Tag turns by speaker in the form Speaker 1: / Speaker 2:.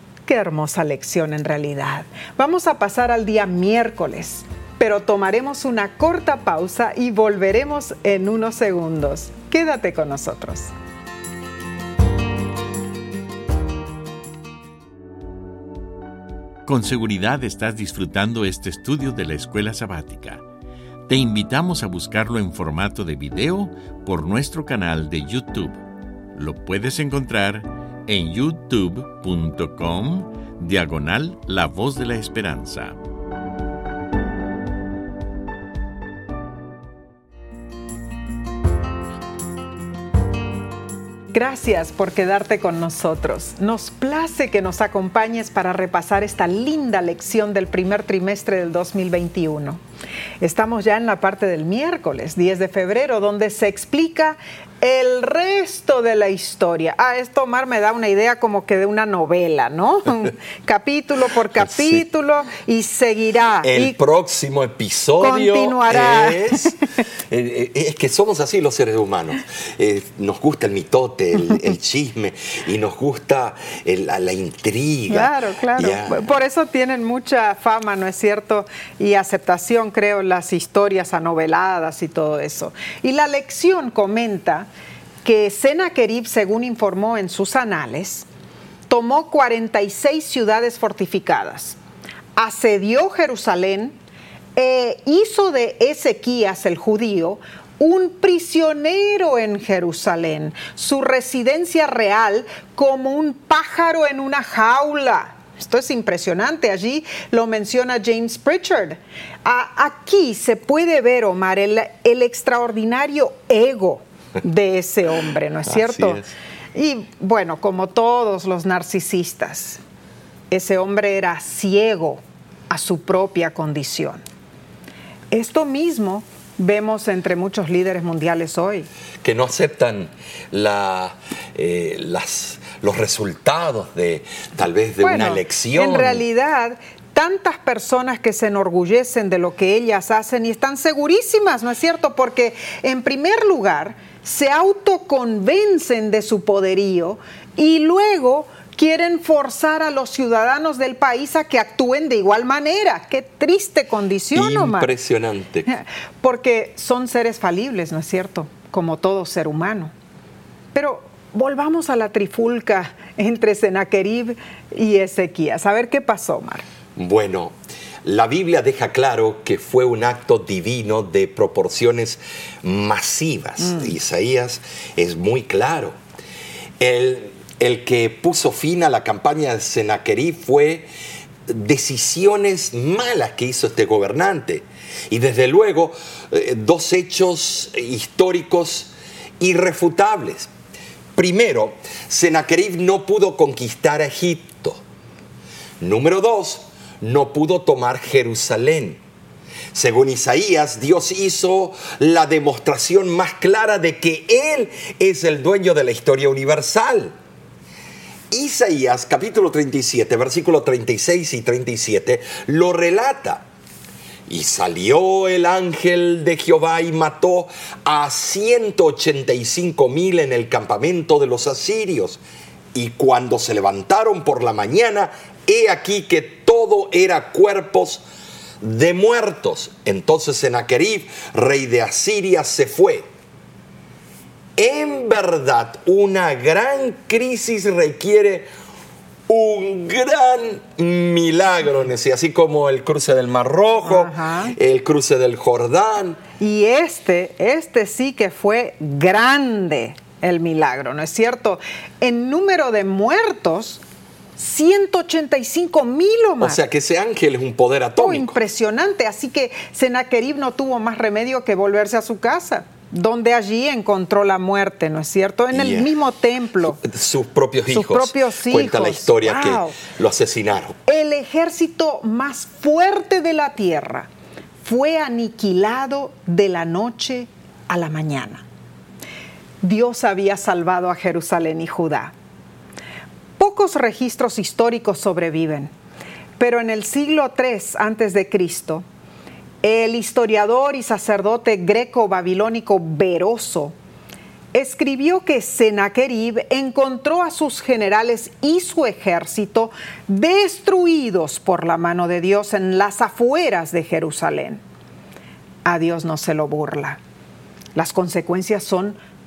Speaker 1: Qué hermosa lección en realidad. Vamos a pasar al día miércoles pero tomaremos una corta pausa y volveremos en unos segundos. Quédate con nosotros.
Speaker 2: Con seguridad estás disfrutando este estudio de la escuela sabática. Te invitamos a buscarlo en formato de video por nuestro canal de YouTube. Lo puedes encontrar en youtube.com diagonal La Voz de la Esperanza.
Speaker 1: Gracias por quedarte con nosotros. Nos place que nos acompañes para repasar esta linda lección del primer trimestre del 2021. Estamos ya en la parte del miércoles 10 de febrero, donde se explica el resto de la historia. Ah, esto, Omar, me da una idea como que de una novela, ¿no? capítulo por capítulo y seguirá.
Speaker 3: El próximo episodio continuará. Es, eh, eh, es que somos así los seres humanos. Eh, nos gusta el mitote, el, chisme y nos gusta la, intriga.
Speaker 1: Claro, claro. Por eso tienen mucha fama, ¿no es cierto? Y aceptación, creo, las historias anoveladas y todo eso. Y la lección comenta que Sennacherib, según informó en sus anales, tomó 46 ciudades fortificadas, asedió Jerusalén e hizo de Ezequías el judío un prisionero en Jerusalén, su residencia real como un pájaro en una jaula. Esto es impresionante, allí lo menciona James Pritchard. aquí se puede ver, Omar, el extraordinario ego de ese hombre, ¿no es cierto? Y bueno, como todos los narcisistas, ese hombre era ciego a su propia condición. Esto mismo vemos entre muchos líderes mundiales hoy.
Speaker 3: Que no aceptan la, eh, las, los resultados de tal vez de una elección.
Speaker 1: En realidad, tantas personas que se enorgullecen de lo que ellas hacen y están segurísimas, ¿no es cierto? Porque en primer lugar, se autoconvencen de su poderío y luego quieren forzar a los ciudadanos del país a que actúen de igual manera. Qué triste condición,
Speaker 3: Omar. Impresionante.
Speaker 1: Porque son seres falibles, ¿no es cierto? Como todo ser humano. Pero volvamos a la trifulca entre Sennacherib y Ezequías. A ver qué pasó, Omar.
Speaker 3: Bueno, la Biblia deja claro que fue un acto divino de proporciones masivas. Mm. Isaías es muy claro. El, que puso fin a la campaña de Sennacherib fue decisiones malas que hizo este gobernante. Y desde luego, eh, dos hechos históricos irrefutables. Primero, Sennacherib no pudo conquistar a Egipto. Número dos, no pudo tomar Jerusalén. Según Isaías, Dios hizo la demostración más clara de que Él es el dueño de la historia universal. Isaías capítulo 37, versículo 36 y 37 lo relata. Y salió el ángel de Jehová y mató a 185 mil en el campamento de los asirios. Y cuando se levantaron por la mañana, he aquí que todo era cuerpos de muertos. Entonces Sennacherib, rey de Asiria, se fue en verdad una gran crisis requiere un gran milagro, así como el cruce del Mar Rojo, el cruce del Jordán.
Speaker 1: Y este, este sí que fue grande el milagro, ¿no es cierto? En número de muertos, 185 mil o más.
Speaker 3: O sea que ese ángel es un poder oh, atómico.
Speaker 1: impresionante, así que Sennacherib no tuvo más remedio que volverse a su casa donde allí encontró la muerte, ¿no es cierto? En el mismo templo.
Speaker 3: Sus propios hijos. Sus propios hijos. Cuenta la historia que lo asesinaron.
Speaker 1: El ejército más fuerte de la tierra fue aniquilado de la noche a la mañana. Dios había salvado a Jerusalén y Judá. Pocos registros históricos sobreviven, pero en el siglo III Cristo, el historiador y sacerdote greco-babilónico Veroso escribió que Sennacherib encontró a sus generales y su ejército destruidos por la mano de Dios en las afueras de Jerusalén. A Dios no se lo burla. Las consecuencias son